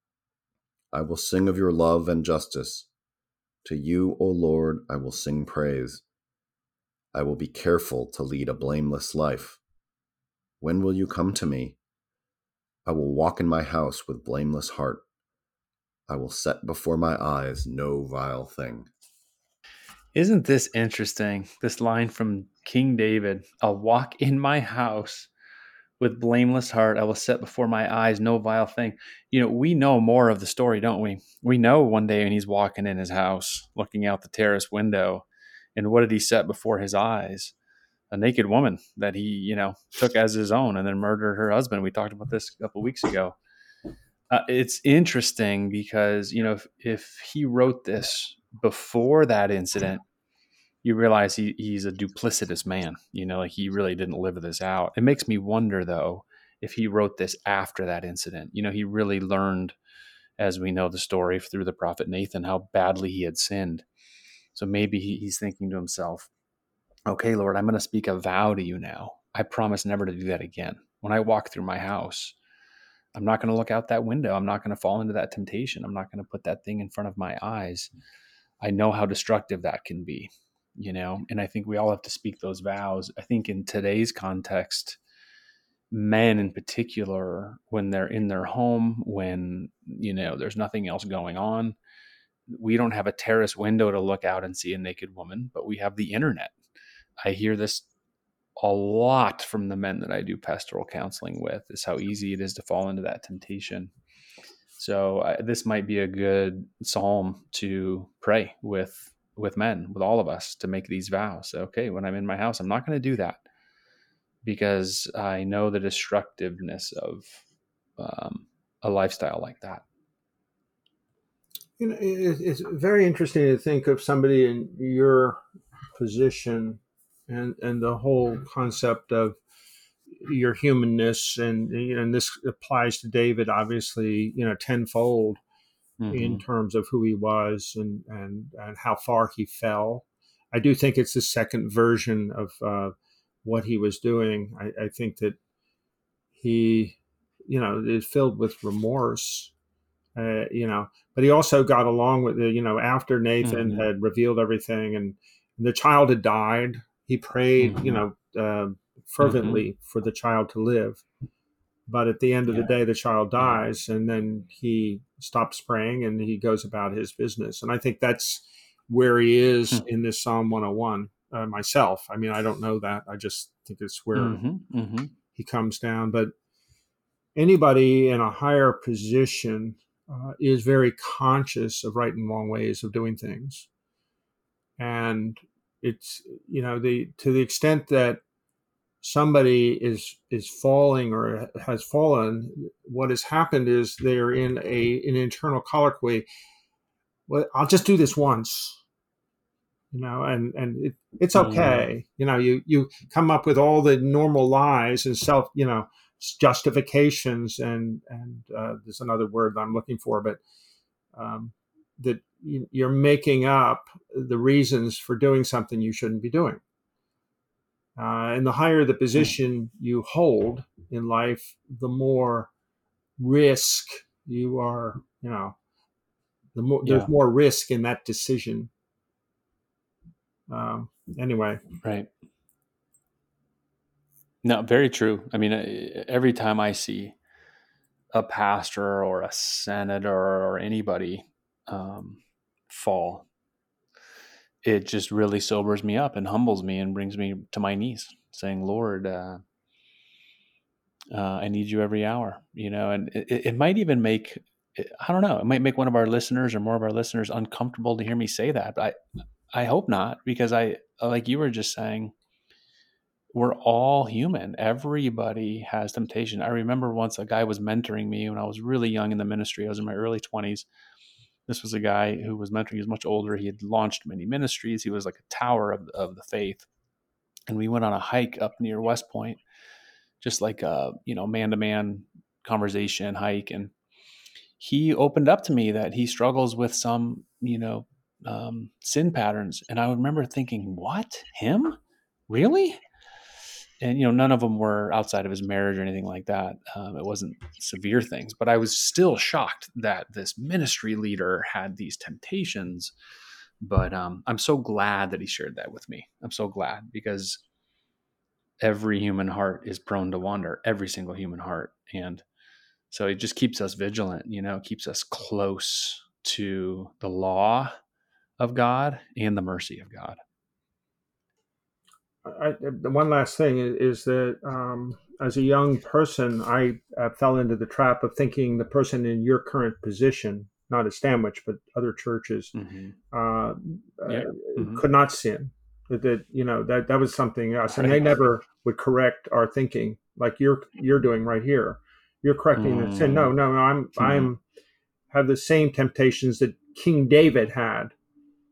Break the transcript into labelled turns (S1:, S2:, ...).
S1: I will sing of your love and justice. To you, O Lord, I will sing praise. I will be careful to lead a blameless life. When will you come to me? I will walk in my house with blameless heart. I will set before my eyes no vile thing.
S2: Isn't this interesting? This line from King David I'll walk in my house with blameless heart. I will set before my eyes no vile thing. You know, we know more of the story, don't we? We know one day when he's walking in his house, looking out the terrace window, and what did he set before his eyes? A naked woman that he, you know, took as his own and then murdered her husband. We talked about this a couple weeks ago. Uh, it's interesting because you know if, if he wrote this before that incident, you realize he, he's a duplicitous man. You know, like he really didn't live this out. It makes me wonder, though, if he wrote this after that incident. You know, he really learned, as we know the story through the prophet Nathan, how badly he had sinned. So maybe he, he's thinking to himself, okay, Lord, I'm going to speak a vow to you now. I promise never to do that again. When I walk through my house, I'm not going to look out that window. I'm not going to fall into that temptation. I'm not going to put that thing in front of my eyes. I know how destructive that can be, you know, and I think we all have to speak those vows. I think in today's context, men in particular, when they're in their home, when, you know, there's nothing else going on, we don't have a terrace window to look out and see a naked woman, but we have the internet. I hear this a lot from the men that I do pastoral counseling with is how easy it is to fall into that temptation. So this might be a good psalm to pray with with men, with all of us, to make these vows. Okay, when I'm in my house, I'm not going to do that because I know the destructiveness of um, a lifestyle like that.
S3: You know, it's very interesting to think of somebody in your position and and the whole concept of your humanness and you know and this applies to David obviously you know tenfold mm-hmm. in terms of who he was and and and how far he fell. I do think it's the second version of uh, what he was doing. I, I think that he you know is filled with remorse. Uh, you know, but he also got along with it. You know, after Nathan mm-hmm. had revealed everything and the child had died, he prayed, mm-hmm. you know, uh, fervently mm-hmm. for the child to live. But at the end of yeah. the day, the child dies, and then he stops praying and he goes about his business. And I think that's where he is mm-hmm. in this Psalm 101. Uh, myself, I mean, I don't know that. I just think it's where mm-hmm. Mm-hmm. he comes down. But anybody in a higher position uh, is very conscious of right and wrong ways of doing things. And it's you know the to the extent that somebody is is falling or has fallen what has happened is they're in a an internal colloquy well i'll just do this once you know and and it, it's mm-hmm. okay you know you you come up with all the normal lies and self you know justifications and and uh, there's another word that i'm looking for but um, that you're making up the reasons for doing something you shouldn't be doing. Uh, and the higher the position you hold in life, the more risk you are, you know, the more yeah. there's more risk in that decision. Um, anyway,
S2: right. No, very true. I mean, every time I see a pastor or a senator or anybody um, fall, it just really sobers me up and humbles me and brings me to my knees, saying, "Lord, uh, uh, I need you every hour." You know, and it, it might even make I don't know. It might make one of our listeners or more of our listeners uncomfortable to hear me say that. But I, I hope not, because I, like you were just saying, we're all human. Everybody has temptation. I remember once a guy was mentoring me when I was really young in the ministry. I was in my early twenties, this was a guy who was mentoring. He was much older. He had launched many ministries. He was like a tower of, of the faith. And we went on a hike up near West Point, just like a you know man to man conversation hike. And he opened up to me that he struggles with some you know um, sin patterns. And I remember thinking, what him? Really? And you know none of them were outside of his marriage or anything like that um, it wasn't severe things but i was still shocked that this ministry leader had these temptations but um, i'm so glad that he shared that with me. I'm so glad because every human heart is prone to wander every single human heart and so it just keeps us vigilant you know keeps us close to the law of god and the mercy of god
S3: I, the one last thing is, is that um, as a young person, I, fell into the trap of thinking the person in your current position, not at Stanwich, but other churches, mm-hmm. uh, yeah. uh, mm-hmm. could not sin. That, that, you know that that was something else, and they never would correct our thinking like you're you're doing right here. You're correcting mm. sin. No, no, no. I'm mm. I'm have the same temptations that King David had.